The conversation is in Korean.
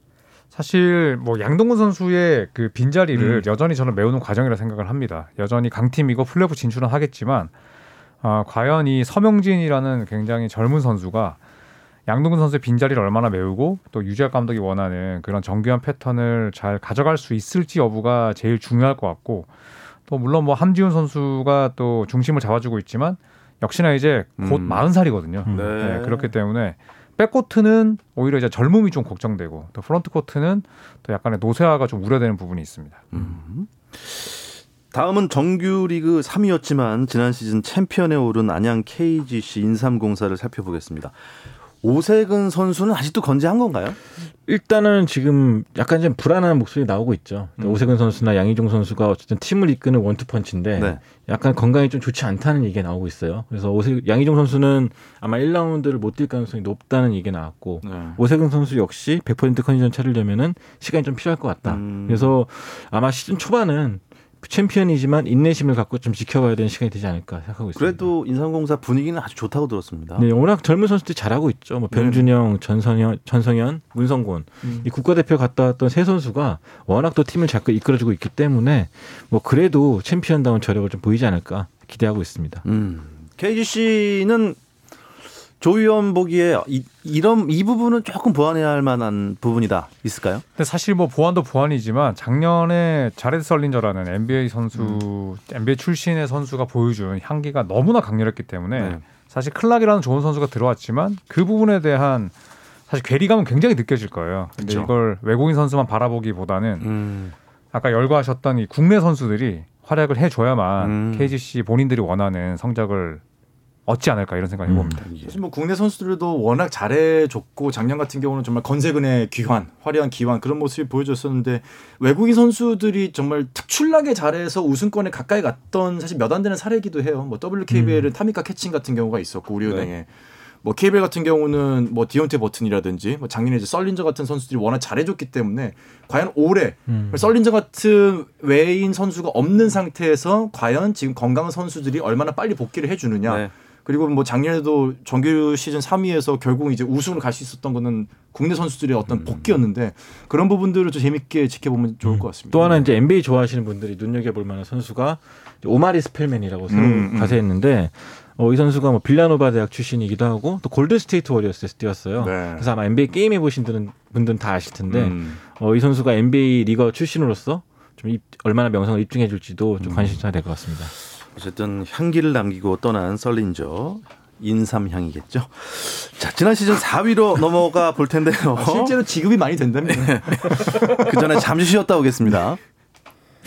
사실 뭐 양동근 선수의 그 빈자리를 음. 여전히 저는 메우는 과정이라 생각을 합니다. 여전히 강팀이고 플레이오프 진출은 하겠지만 아, 과연 이 서명진이라는 굉장히 젊은 선수가 양동근 선수의 빈자리를 얼마나 메우고 또 유재학 감독이 원하는 그런 정교한 패턴을 잘 가져갈 수 있을지 여부가 제일 중요할 것 같고 또 물론 뭐 함지훈 선수가 또 중심을 잡아주고 있지만 역시나 이제 곧 음. 40살이거든요. 음. 네, 그렇기 때문에 백코트는 오히려 이제 젊음이 좀 걱정되고 또 프런트 코트는 또 약간의 노쇠화가 좀 우려되는 부분이 있습니다. 음. 다음은 정규리그 3위였지만 지난 시즌 챔피언에 오른 안양 KGC 인삼공사를 살펴보겠습니다. 오세근 선수는 아직도 건재한 건가요? 일단은 지금 약간 좀 불안한 목소리 나오고 있죠. 음. 오세근 선수나 양희종 선수가 어쨌든 팀을 이끄는 원투펀치인데 네. 약간 건강이 좀 좋지 않다는 얘기가 나오고 있어요. 그래서 오세 양희종 선수는 아마 1라운드를 못 뛸 가능성이 높다는 얘기가 나왔고 네. 오세근 선수 역시 100% 컨디션 차리려면은 시간이 좀 필요할 것 같다. 음. 그래서 아마 시즌 초반은 챔피언이지만 인내심을 갖고 좀 지켜봐야 되는 시간이 되지 않을까 생각하고 있습니다. 그래도 인삼공사 분위기는 아주 좋다고 들었습니다. 네, 워낙 젊은 선수들이 잘하고 있죠. 뭐 변준영, 네. 전성현, 전성현, 문성곤 음. 이 국가대표 갔다 왔던 세 선수가 워낙 또 팀을 잘 이끌어주고 있기 때문에 뭐 그래도 챔피언다운 저력을 좀 보이지 않을까 기대하고 있습니다. 음. KGC는 조 의원 보기에 이, 이런 이 부분은 조금 보완해야 할 만한 부분이다 있을까요? 근데 사실 뭐 보완도 보완이지만 작년에 자레드 설린저라는 NBA 선수 음. NBA 출신의 선수가 보여준 향기가 너무나 강렬했기 때문에 네. 사실 클락이라는 좋은 선수가 들어왔지만 그 부분에 대한 사실 괴리감은 굉장히 느껴질 거예요. 근데 그쵸. 이걸 외국인 선수만 바라보기보다는 음. 아까 열거하셨던 이 국내 선수들이 활약을 해줘야만 음. KGC 본인들이 원하는 성적을 얻지 않을까 이런 생각을 해봅니다. 음. 사실 뭐 국내 선수들도 워낙 잘해줬고 작년 같은 경우는 정말 건세근의 귀환, 화려한 기환 그런 모습이 보여줬었는데 외국인 선수들이 정말 특출나게 잘해서 우승권에 가까이 갔던 사실 몇 안 되는 사례이기도 해요. 뭐 WKBL은 음. 타미카 캐칭 같은 경우가 있었고 우리은행에 네. 뭐 KBL 같은 경우는 뭐 디온테 버튼이라든지 뭐 작년에 이제 썰린저 같은 선수들이 워낙 잘해줬기 때문에 과연 올해 음. 썰린저 같은 외인 선수가 없는 상태에서 과연 지금 건강한 선수들이 얼마나 빨리 복귀를 해주느냐. 네. 그리고 뭐 작년에도 정규 시즌 3위에서 결국 이제 우승을 갈 수 있었던 거는 국내 선수들의 어떤 음. 복귀였는데 그런 부분들을 좀 재밌게 지켜보면 좋을 음. 것 같습니다. 또 하나 이제 NBA 좋아하시는 분들이 눈여겨볼 만한 선수가 오마리 스펠맨이라고 새로 음, 음. 가세했는데 어, 이 선수가 뭐 빌라노바 대학 출신이기도 하고 또 골든 스테이트 워리어스에서 뛰었어요. 네. 그래서 아마 NBA 게임 해보신 분들은, 분들은 다 아실 텐데 음. 어, 이 선수가 NBA 리거 출신으로서 좀 입, 얼마나 명성을 입증해줄지도 좀 음. 관심사가 될 것 같습니다. 어쨌든 향기를 남기고 떠난 썰린저 인삼향이겠죠. 자, 지난 시즌 4위로 넘어가 볼 텐데요. 아, 실제로 지급이 많이 된답니다. 네. 그 전에 잠시 쉬었다 오겠습니다.